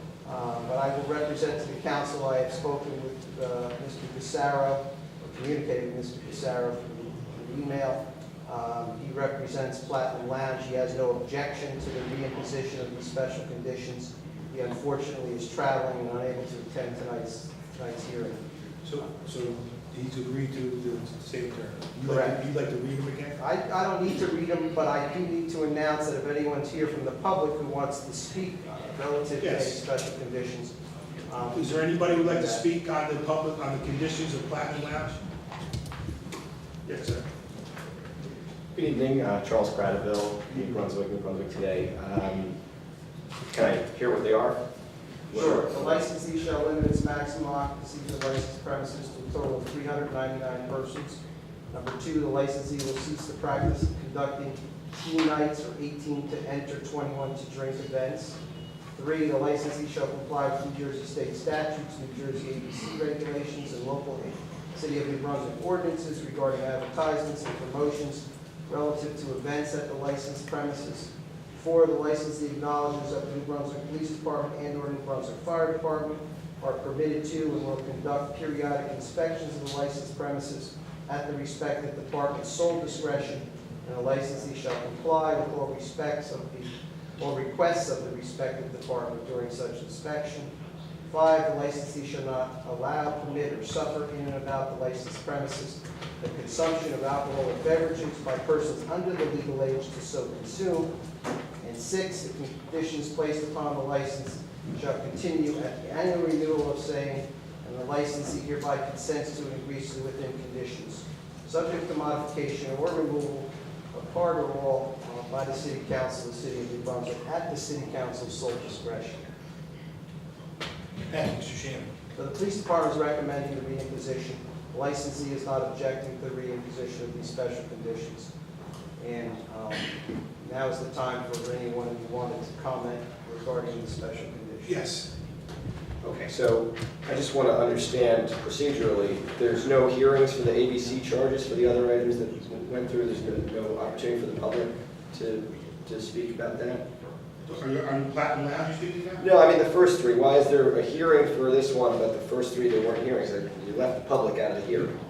Uh, But I will represent to the council, I have spoken with uh, Mr. Pissarro, or communicated with Mr. Pissarro through through email. Um, He represents Platinum Lounge, he has no objection to the reimposition of these special conditions. He unfortunately is traveling and unable to attend tonight's, tonight's hearing. So, so he's agreed to the same term? You'd like to- Correct. You'd like to read them again? I, I don't need to read them, but I do need to announce that if anyone's here from the public who wants to speak uh, relative to any Yes. special conditions. um, Is there anybody who'd like to speak on the public, on the conditions of Platinum Lounge? Yes, sir. Good evening, uh, Charles Cradaville, New Brunswick, New Brunswick today. Um, Can I hear what they are? Sure, the licensee shall limit its maximum occupancy to the licensed premises to a total of three hundred ninety-nine persons. Number two, the licensee will cease the practice of conducting teen nights or eighteen to enter, twenty-one to drink events. Three, the licensee shall comply with New Jersey state statutes, New Jersey ABC regulations, and local city of New Brunswick ordinances regarding advertisements and promotions relative to events at the licensed premises. Four, the licensee acknowledges that the New Brunswick Police Department and or New Brunswick Fire Department are permitted to and will conduct periodic inspections of the licensed premises at the respective department's sole discretion, and the licensee shall comply with all respects of the, all requests of the respective department during such inspection. Five, the licensee shall not allow, permit, or suffer in and about the licensed premises the consumption of alcoholic beverages by persons under the legal age to so consume, and six, the conditions placed upon the license shall continue at the annual renewal of same, and the licensee hereby consents to and agrees to within conditions, subject to modification or removal of part or all uh, by the city council of the city of New Brunswick at the city council's sole discretion. Thank you, Mr. Shannon. So the police department is recommending the reimposition. Licensee is not objecting to the reimposition of these special conditions. And um, now is the time for anyone who wanted to comment regarding the special conditions. Yes. Okay, so I just want to understand procedurally, there's no hearings for the ABC charges for the other items that went through? There's no no opportunity for the public to, to speak about that? Are you, are you Platinum Lounge speaking now? No, I mean, the first three, why is there a hearing for this one, but the first three, there weren't hearings? Like, You left the public out of the hearing.